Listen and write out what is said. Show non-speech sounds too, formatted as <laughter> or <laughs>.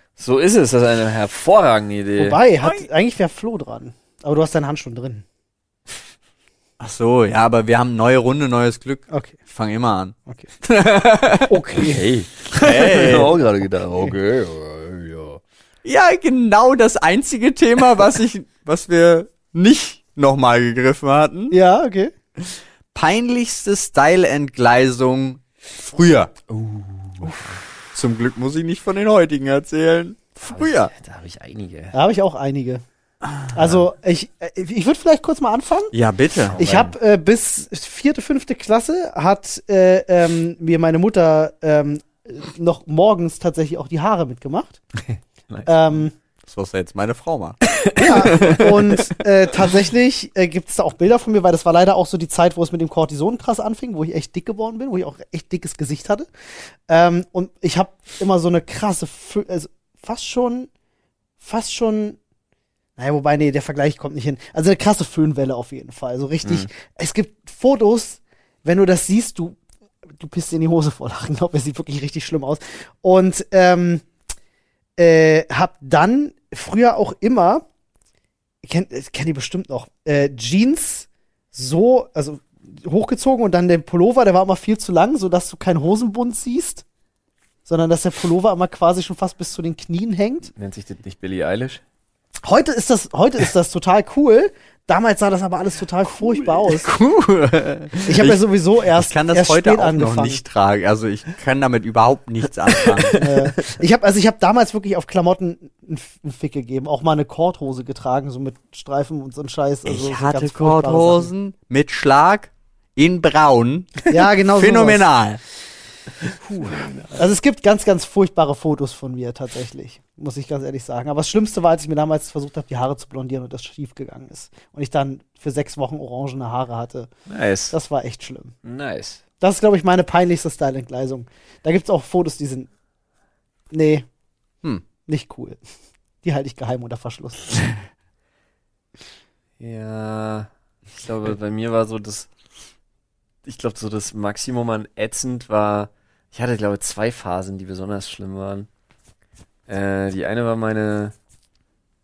So ist es. Das ist eine hervorragende Idee. Wobei, hat, eigentlich wäre Flo dran. Aber du hast deine Hand schon drin. Ach so, ja, aber wir haben neue Runde, neues Glück. Okay, Ich fange immer an. okay. <laughs> okay. Hey. Hey. <laughs> ich hab auch gerade gedacht. Okay, ja. Ja, genau das einzige Thema, was ich, was wir nicht nochmal gegriffen hatten. Ja, okay. Peinlichste Style-Entgleisung früher. Zum Glück muss ich nicht von den heutigen erzählen. Früher. Da habe ich einige. Da habe ich auch einige. Also, ich, äh, ich würde vielleicht kurz mal anfangen. Ja, bitte. Ich habe äh, bis vierte, fünfte Klasse hat äh, ähm, mir meine Mutter ähm, noch morgens tatsächlich auch die Haare mitgemacht. <laughs> Nice. Ähm, Das, was jetzt meine Frau macht. <laughs> ja, und äh, tatsächlich äh, gibt es da auch Bilder von mir, weil das war leider auch so die Zeit, wo es mit dem Cortison krass anfing, wo ich echt dick geworden bin, wo ich auch echt dickes Gesicht hatte. Ähm, und ich habe immer so eine krasse, also fast schon, fast schon, naja, wobei, nee, der Vergleich kommt nicht hin. Also eine krasse Föhnwelle auf jeden Fall. Also richtig, es gibt Fotos, wenn du das siehst, du, du pisst dir in die Hose vor Lachen, glaub, es sieht wirklich richtig schlimm aus. Und ähm, äh, hab dann früher auch immer, kennt, das kennt ihr bestimmt noch, äh, Jeans so, also hochgezogen und dann der Pullover, der war immer viel zu lang, sodass du keinen Hosenbund siehst, sondern dass der Pullover immer quasi schon fast bis zu den Knien hängt. Nennt sich das nicht Billie Eilish? Heute ist das, heute ist das total cool. Damals sah das aber alles total furchtbar aus. Cool. Ich habe ja sowieso erst, Ich kann das erst heute auch angefangen. noch nicht tragen. Also ich kann damit überhaupt nichts anfangen. <laughs> äh, ich habe also ich habe damals wirklich auf Klamotten einen Fick gegeben, auch mal eine Korthose getragen, so mit Streifen und so ein Scheiß. Also so ich hatte Korthosen mit Schlag in Braun. Ja, genau sowas. Phänomenal. Also es gibt ganz, ganz furchtbare Fotos von mir tatsächlich, muss ich ganz ehrlich sagen. Aber das Schlimmste war, als ich mir damals versucht habe, die Haare zu blondieren und das schief gegangen ist. Und ich dann für sechs Wochen orangene Haare hatte. Nice. Das war echt schlimm. nice. Das ist, glaube ich, meine peinlichste Style-Entgleisung. Da gibt's auch Fotos, die sind. Nee. Hm. Nicht cool. Die halte ich geheim unter Verschluss. <laughs> Ja, ich glaube, bei mir war so das, ich glaube, so das Maximum an ätzend war, ich hatte, glaube ich, zwei Phasen, die besonders schlimm waren. Äh, die eine war meine,